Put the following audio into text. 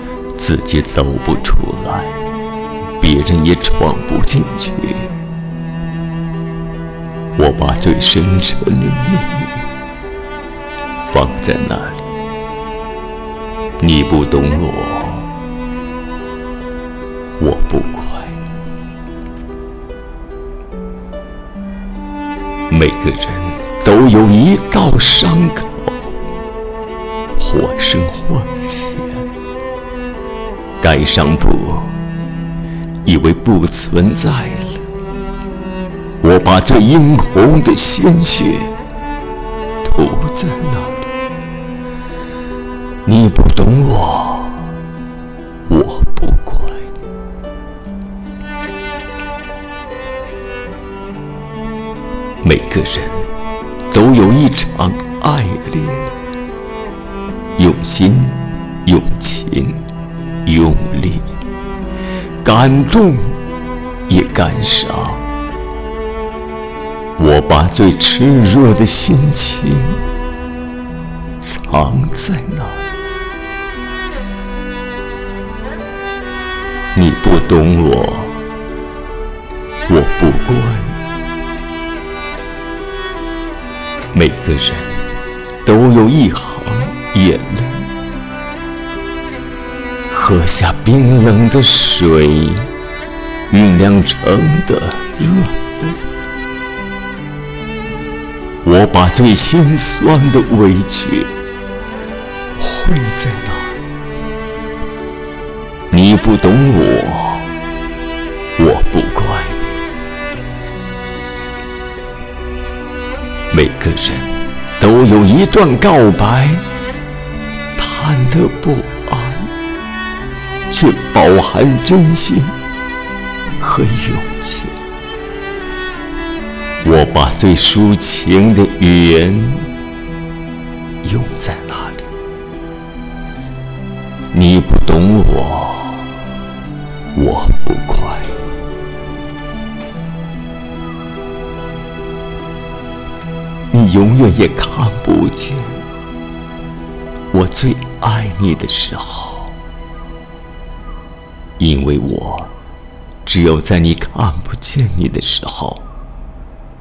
自己走不出来，别人也闯不进去。我把最深沉的秘密放在那里，你不懂我，我不怪。每个人都有一道伤口，或深或浅，该伤不以为不存在了。我把最殷红的鲜血涂在那里，你不懂我，我不怪你。每个人都有一场爱恋，用心、用情、用力，感动也感伤。我把最炽热的心情藏在那，你不懂我，我不每个人都有一行眼泪，喝下冰冷的水，酝酿成的热泪。我把最心酸的委屈汇在那，你不懂我，我不每个人都有一段告白，谈得不安，却饱含真心和勇气。我把最抒情的语言用在那里，你不懂，我永远也看不见我最爱你的时候，因为我只有在你看不见你的时候。